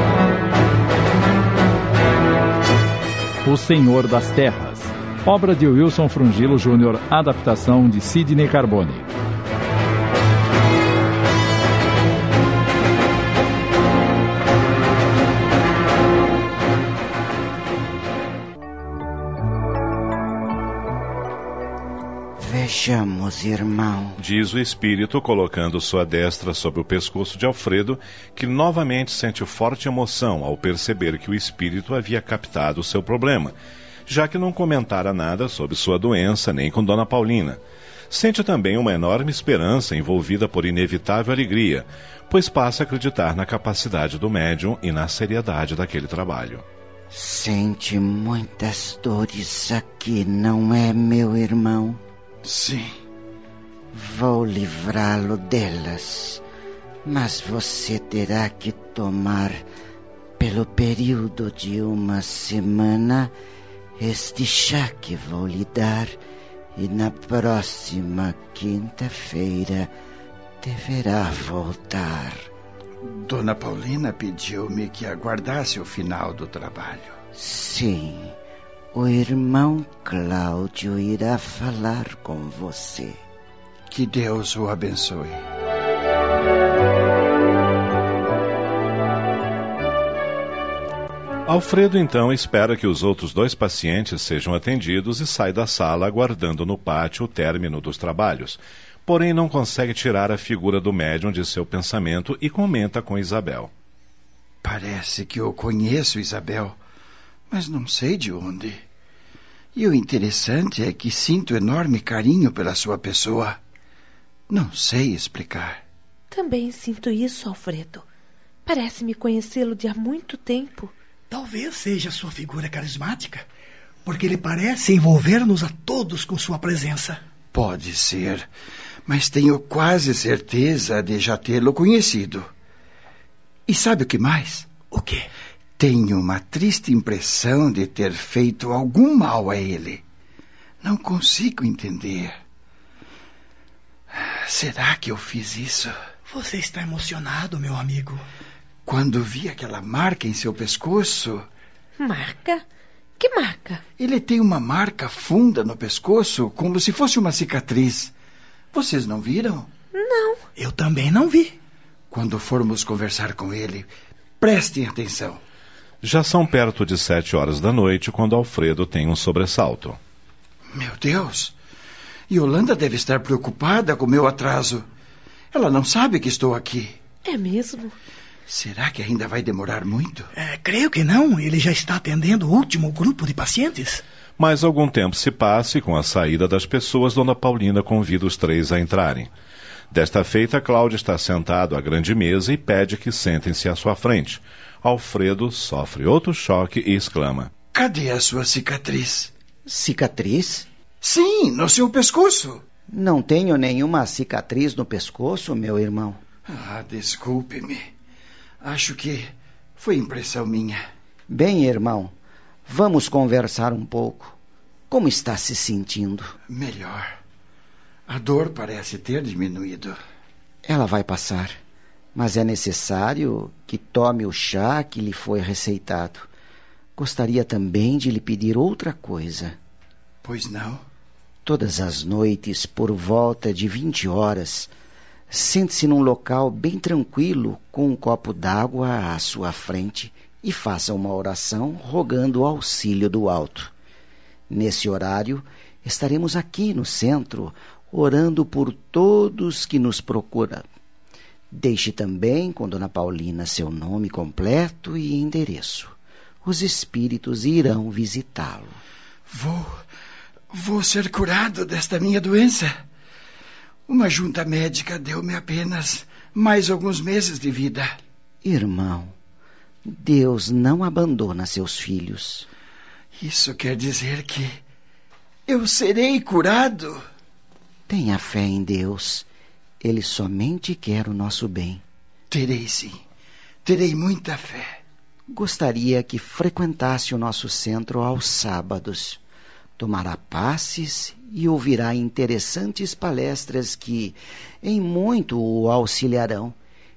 O Senhor das Terras, obra de Wilson Frungilo Júnior, adaptação de Sidney Carbone. Vejamos, irmão. Diz o espírito, colocando sua destra sobre o pescoço de Alfredo, que novamente sente forte emoção ao perceber que o espírito havia captado seu problema, já que não comentara nada sobre sua doença nem com Dona Paulina. Sente também uma enorme esperança envolvida por inevitável alegria, pois passa a acreditar na capacidade do médium e na seriedade daquele trabalho. Sente muitas dores aqui, não é, meu irmão? Sim. Vou livrá-lo delas, mas você terá que tomar, pelo período de uma semana, este chá que vou lhe dar, e na próxima quinta-feira deverá voltar. Dona Paulina pediu-me que aguardasse o final do trabalho. Sim. O irmão Cláudio irá falar com você. Que Deus o abençoe. Alfredo então espera que os outros dois pacientes sejam atendidos e sai da sala aguardando no pátio o término dos trabalhos. Porém, não consegue tirar a figura do médium de seu pensamento e comenta com Isabel. Parece que eu conheço Isabel mas não sei de onde. E o interessante é que sinto enorme carinho pela sua pessoa. Não sei explicar. Também sinto isso, Alfredo. Parece-me conhecê-lo de há muito tempo. Talvez seja sua figura carismática, porque ele parece envolver-nos a todos com sua presença. Pode ser, mas tenho quase certeza de já tê-lo conhecido. E sabe o que mais? O quê? Tenho uma triste impressão de ter feito algum mal a ele. Não consigo entender. Será que eu fiz isso? Você está emocionado, meu amigo. Quando vi aquela marca em seu pescoço. Marca? Que marca? Ele tem uma marca funda no pescoço, como se fosse uma cicatriz. Vocês não viram? Não. Eu também não vi. Quando formos conversar com ele, prestem atenção. Já são perto de sete horas da noite quando Alfredo tem um sobressalto. Meu Deus! Yolanda deve estar preocupada com meu atraso. Ela não sabe que estou aqui. É mesmo? Será que ainda vai demorar muito? É, creio que não. Ele já está atendendo o último grupo de pacientes. Mas algum tempo se passa e com a saída das pessoas, Dona Paulina convida os três a entrarem. Desta feita, Cláudio está sentado à grande mesa e pede que sentem-se à sua frente. Alfredo sofre outro choque e exclama: Cadê a sua cicatriz? Cicatriz? Sim, no seu pescoço. Não tenho nenhuma cicatriz no pescoço, meu irmão. Ah, desculpe-me. Acho que foi impressão minha. Bem, irmão, vamos conversar um pouco. Como está se sentindo? Melhor. A dor parece ter diminuído. Ela vai passar mas é necessário que tome o chá que lhe foi receitado. Gostaria também de lhe pedir outra coisa. Pois não? Todas as noites, por volta de vinte horas, sente-se num local bem tranquilo, com um copo d'água à sua frente e faça uma oração rogando o auxílio do alto. Nesse horário, estaremos aqui no centro, orando por todos que nos procuram Deixe também com Dona Paulina seu nome completo e endereço. Os espíritos irão visitá-lo. Vou. Vou ser curado desta minha doença. Uma junta médica deu-me apenas mais alguns meses de vida. Irmão, Deus não abandona seus filhos. Isso quer dizer que eu serei curado? Tenha fé em Deus ele somente quer o nosso bem. Terei sim. Terei muita fé. Gostaria que frequentasse o nosso centro aos sábados. tomará passes e ouvirá interessantes palestras que em muito o auxiliarão.